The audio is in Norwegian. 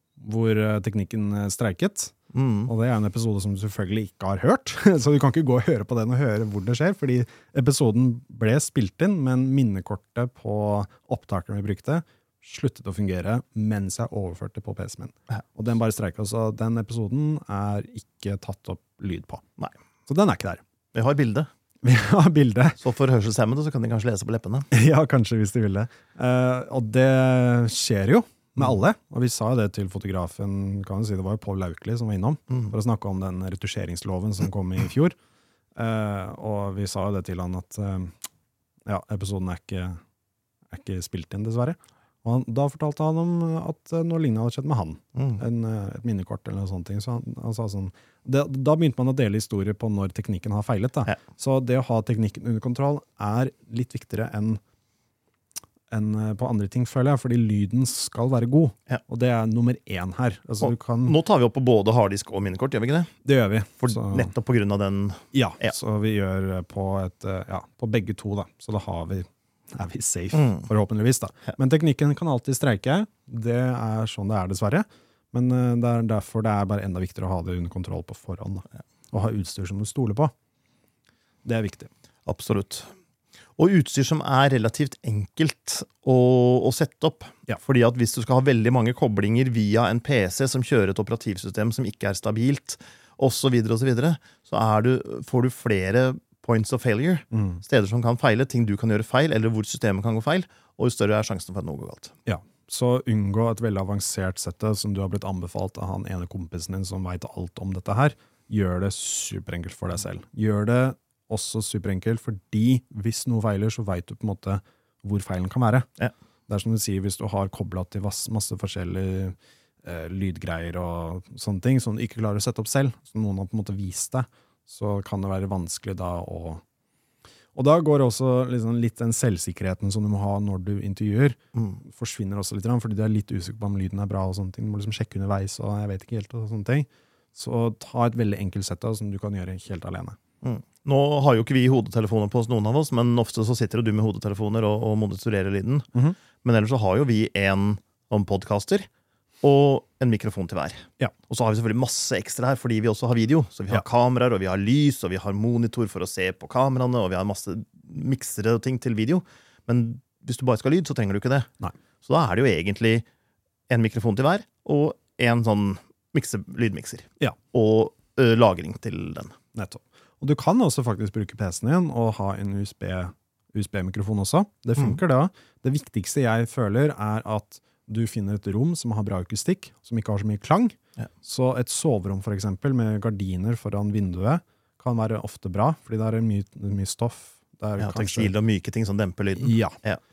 hvor eh, teknikken eh, streiket. Mm. Og det er en episode som du selvfølgelig ikke har hørt. Så du kan ikke gå og høre på den og høre hvor det skjer, fordi episoden ble spilt inn, men minnekortet på opptakeren vi brukte, sluttet å fungere mens jeg overførte på PC-en min. Og den bare streika, så den episoden er ikke tatt opp lyd på. Nei. Så den er ikke der. Vi har bilde, Vi har bilde. så for hørselshemmede så kan de kanskje lese på leppene. Ja, kanskje, hvis de vil det. Uh, og det skjer jo med alle. Og vi sa det til fotografen, kan vi si, det var jo Pål Laukli som var innom. Mm. for å snakke om den retusjeringsloven som kom i fjor. Uh, og vi sa jo det til han at uh, ja, episoden er ikke, er ikke spilt inn, dessverre. Og han, da fortalte han om at uh, noe lignende hadde skjedd med han. Mm. En, et minnekort eller noe sånt. Så han, han sa sånn, det, da begynte man å dele historier på når teknikken har feilet. Ja. Så det å ha teknikken under kontroll er litt viktigere enn enn eh, på andre ting, føler jeg, fordi lyden skal være god. Ja. Og det er nummer én her. Altså, du kan, Nå tar vi opp på både harddisk og minnekort, gjør vi ikke det? det gjør vi. For Så- Nettopp av den Ja, Ja. så vi gjør eh, på, et, eh, ja, på begge to, da. Så da har vi, er vi safe, Mm. forhåpentligvis. da. Men teknikken kan alltid streike. Det er sånn det er, dessverre. Men det er derfor det er bare enda viktigere å ha det under kontroll på forhånd. Da. Og ha utstyr som du stoler på. Det er viktig. Absolutt. Og utstyr som er relativt enkelt å, å sette opp. Ja. Fordi at hvis du skal ha veldig mange koblinger via en PC som kjører et operativsystem som ikke er stabilt, osv., så, videre, og så, videre, så er du, får du flere points of failure. Steder som kan feile, ting du kan gjøre feil, eller hvor systemet kan gå feil. Og jo større er sjansen for at noe går galt. Ja, Så unngå et veldig avansert sette som du har blitt anbefalt av han ene kompisen din som veit alt om dette her. Gjør det superenkelt for deg selv. Gjør det også superenkelt, fordi hvis noe feiler, så veit du på en måte hvor feilen kan være. Ja. Det er som du sier, hvis du har kobla til masse, forskjellige eh, lydgreier og sånne ting som du ikke klarer å sette opp selv, som noen har på en måte vist deg, så kan det være vanskelig da å Og da går også liksom litt den selvsikkerheten som du må ha når du intervjuer, Mm. forsvinner også litt, fordi du er litt usikker på om lyden er bra. og sånne ting. Du må liksom sjekke underveis, og jeg vet ikke helt, og sånne ting. Så ta et veldig enkelt sett av, som du kan gjøre helt alene. Mm. Nå har jo ikke vi hodetelefoner på oss, noen av oss, men ofte så sitter jo du med hodetelefoner og, og monitorerer lyden. Mhm. Men ellers så har jo vi en om podkaster og en mikrofon til hver. Ja. Og så har vi selvfølgelig masse ekstra her fordi vi også har video. Så vi har Ja. kameraer, og vi har lys, og vi har monitor for å se på kameraene, og vi har masse miksere og ting til video. Men hvis du bare skal ha lyd, så trenger du ikke det. Nei. Så da er det jo egentlig en mikrofon til hver, og en sånn mikse, lydmikser. Ja. Og lagring til den. Nettopp. Og du kan også faktisk bruke PC-en din og ha en USB USB-mikrofon også. Det Mm. funker, det òg. Det viktigste jeg føler, er at du finner et rom som har bra akustikk, som ikke har så mye klang. Ja. Så et soverom for eksempel, med gardiner foran vinduet kan være ofte bra, fordi det er mye, mye stoff. Det Ja, kanskje- Tekstil og myke ting som demper lyden. Ja. Ja.